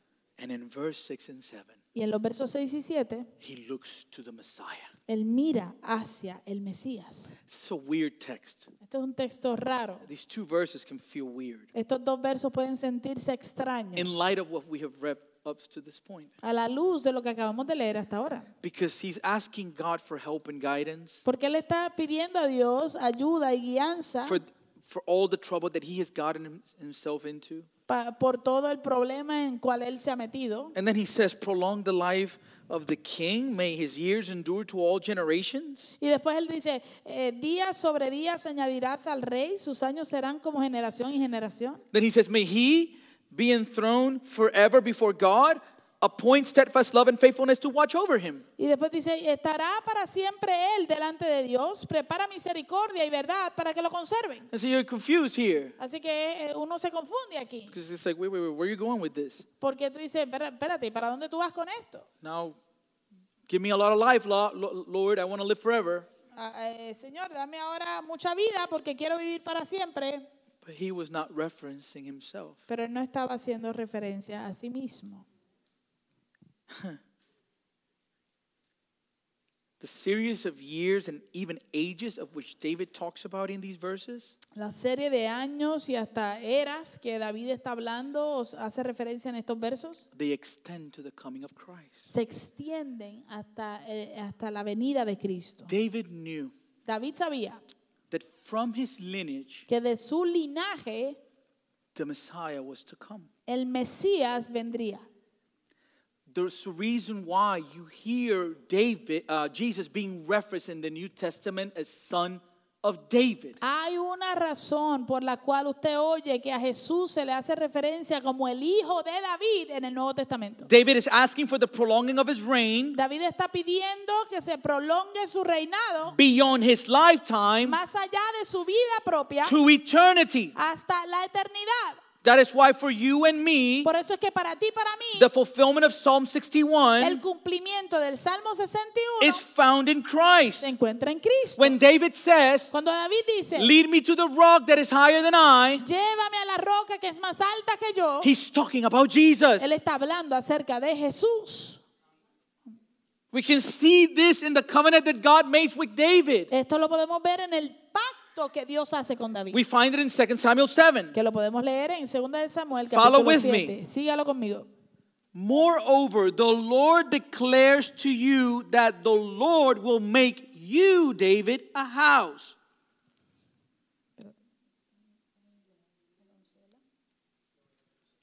And in verse 6 and 7, Y en los versos 6 y 7, he looks to the Messiah. él mira hacia el Mesías. It's a weird text. Esto es un texto raro. These two verses can feel weird Estos dos versos pueden sentirse in extraños light of what we have read up to this point. a la luz de lo que acabamos de leer hasta ahora. Because he's asking God for help and guidance Porque él está pidiendo a Dios ayuda y guianza for, for all the trouble that he has gotten him- himself into. pa- por todo el problema en cual él se ha metido. And then he says, Prolong the life of the king. May his years endure to all generations. Y después él dice, eh, día sobre día se añadirás al rey, sus años serán como generación y generación. Then he says, May he be enthroned forever before God. Appoint steadfast love and faithfulness to watch over him. Y después dice, "Y estará para siempre él delante de Dios, prepara misericordia y verdad para que lo conserven. And so you're confused here Así que eh, uno se confunde aquí, because it's like, wait, wait, wait, where are you going with this? porque tú dices, "Espera- espérate, ¿y para dónde tú vas con esto? Now, give me a lot of life, Lo- Lo- Lord. I want to live forever. Ah, eh, señor, dame ahora mucha vida porque quiero vivir para siempre. But he was not referencing himself. Pero él no estaba haciendo referencia a sí mismo. The series of years and even ages of which David talks about in these verses La serie de años y hasta eras que David está hablando o hace referencia en estos versos they extend to the coming of Christ. se extienden hasta, eh, hasta la venida de Cristo. David knew David sabía that from his lineage, que de su linaje the Messiah was to come. el Mesías vendría. There's a reason why you hear David, uh, Jesus being referenced in the New Testament as son of David. Hay una razón por la cual usted oye que a Jesús se le hace referencia como el hijo de David en el Nuevo Testamento. David is asking for the prolonging of his reign David está pidiendo que se prolongue su reinado beyond his lifetime más allá de su vida propia to eternity. hasta la eternidad. That is why for you and me, Por eso es que para ti, para mí, the fulfillment of Psalm el 61 cumplimiento del Salmo 61 is found in se Christ. encuentra en Cristo. When David says, Cuando David dice, Lead me to the rock that is higher than I, llévame a la roca que es más alta que yo, he's talking about Jesus. él está hablando acerca de Jesús. We can see this in the covenant that God makes with David. Esto lo podemos ver en el pacto que Dios hace con David. We find it in 2 Samuel 7. que lo podemos leer en 2 de Samuel Follow capítulo with 7. me. Sígalo conmigo. Moreover, the Lord declares to you that the Lord will make you, David, a house.